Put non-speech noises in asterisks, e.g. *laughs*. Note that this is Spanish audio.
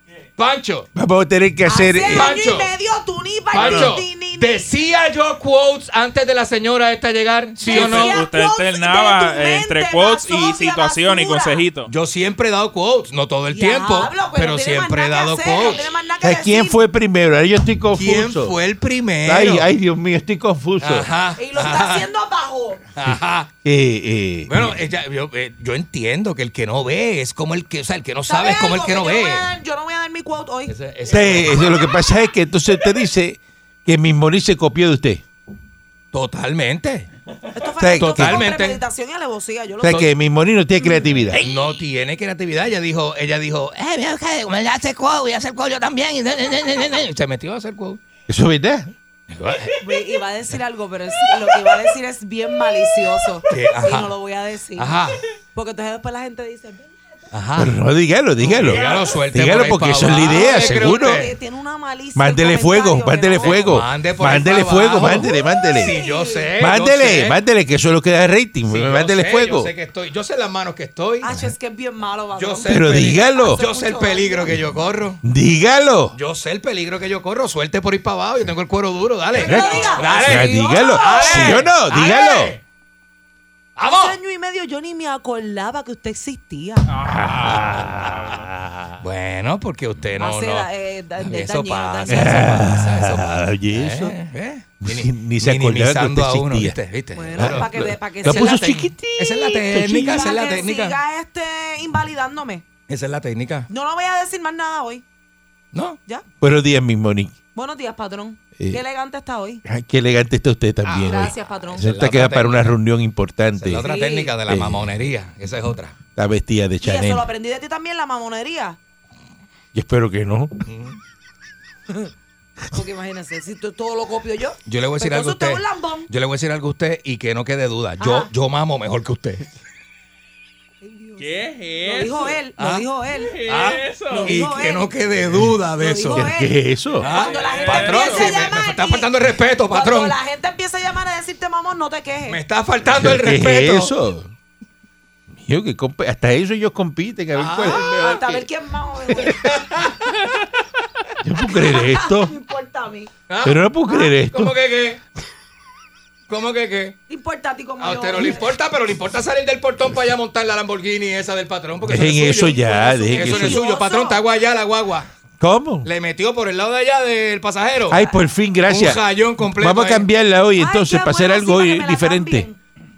Pancho. Vamos a tener que hacer. Hace eh, año Pancho. y medio tú ni para Pancho, ni, ni, ni- ¿decía yo quotes antes de la señora esta llegar? ¿Sí o no? Decía Usted quotes de alternaba tu mente, entre quotes y basofia, situación y basura. consejitos. Yo siempre he dado quotes, no todo el tiempo, Diablo, pues pero no tiene siempre más he nada que dado hacer, no quotes. tiene más nada que ¿a ¿Quién decir. fue primero? Ahí yo estoy confuso. ¿Quién fue el primero? Ay, ay, Dios mío, estoy confuso. Ajá. Y lo está ajá, haciendo abajo. ajá. Eh, eh, Bueno, ella- yo, eh, yo entiendo que el que no ve es como el que, o sea, el que no sabe ¿Sabes es como el algo? que no yo ve. voy a dar- yo no voy a dar mi quote hoy. Ese- ese- usted, eso, lo que pasa es que entonces usted dice que Mimoni se copió de usted. Totalmente. Esto Sí, fue, esto fue totalmente. con premeditación y alevosía. Yo O lo sea, que Mimoni no tiene creatividad. No tiene creatividad. Ella dijo, ella dijo, eh, mira, que me hace quote, voy a hacer quote yo también. Y Se metió a hacer quote. Eso es verdad. Ve, Iba a decir algo, pero es- lo que iba a decir es bien malicioso. ¿Qué? Ajá. Y no lo voy a decir. Ajá, Porque entonces después la gente dice, "Ven, ajá. Pero no, dígalo, dígalo. Ah. Dígalo, suelte Dígalo por ahí porque para eso es la abajo, idea, ¿qué cree seguro. usted? eh, tiene una malicia. el Mándele fuego, comentario que mándele no". fuego. Mande por ahí Mándele para fuego, abajo. mándele, mándele. Sí, yo sé. yo Mándele, sé. mándele, que eso es lo que da rating. Sí, yo mándele sé, fuego. Yo sé que estoy, yo sé las manos que estoy. Acho, es que es bien malo, babón. Yo sé. Pero Hace dígalo, yo sé el peligro que yo corro. dígalo. Yo sé el peligro que yo corro. Suelte por ir para abajo. Yo tengo el cuero duro. Dale. Pero no diga. Ya, Dale. Sí. dígalo. Dale. Sí o no, Dale. dígalo. Hace ¡Vamos! año y medio yo ni me acordaba que usted existía. Ah, Bueno, porque usted no. Hace no. da- eh, da- de- eso, dañero, pasa, dañero. eso pasa. Eso pasa. Ah, oye, eso. Eh, eh. Ni- ni se acordaba que Minimizando usted a uno, existía. ¿viste? ¿Viste? Bueno, Claro. para que, para que Lo sea la puso técnica. chiquitito. Esa es la técnica, esa es la Para que técnica. siga este invalidándome. Esa es la técnica. No lo voy a decir más nada hoy. ¿No? Ya. Buenos días, Mimoni. Buenos días, patrón. Eh. Qué elegante está hoy. Ay, Qué elegante está usted también. Ah, hoy. gracias, patrón. Eso Esa es está la queda otra para una técnica. reunión Esa es importante. la otra Sí. técnica de la Eh. mamonería. Esa es otra. Está vestida de Y eso Chanel. lo aprendí de ti también, la mamonería. Yo espero que no. Porque imagínense, si tú- todo lo copio yo. Yo le voy a decir Pero algo a eso usted. usted es un lambón. Yo le voy a decir algo a usted y que no quede duda. Yo, Ajá. yo mamo mejor que usted. ¿Qué Lo dijo él, Ah. lo dijo él. Ah, Lo Y dijo que él. no quede duda de Lo eso. dijo él. ¿Qué es eso? Ah, Cuando la gente patrón, empiece sí, a me- me, llamar está aquí. faltando el respeto, Cuando patrón. la gente empieza a llamar a decirte mamón, no te quejes. Me está faltando el ¿Qué es respeto. eso? Mío, que comp- hasta eso ellos compiten. A ver cuál es el Ah, mejor hasta que- ver quién más jode. Yo no puedo creer esto. *laughs* No importa a mí. Ah, Pero no puedo creer ¿Cómo esto. que qué? ¿Cómo que qué? No importa a ti como A yo. usted no le importa, pero le importa salir del portón para allá montar la Lamborghini esa del patrón. Porque Dejen no es eso suyo. ya, dejen Eso no es eso. suyo, patrón. Está allá la guagua. ¿Cómo? Le metió por el lado de allá del pasajero. Ay, por fin, gracias. Un jayón completo Vamos a ahí. cambiarla hoy Ay, entonces, qué para hacer bueno, algo sí, para hoy que me la diferente. cambien.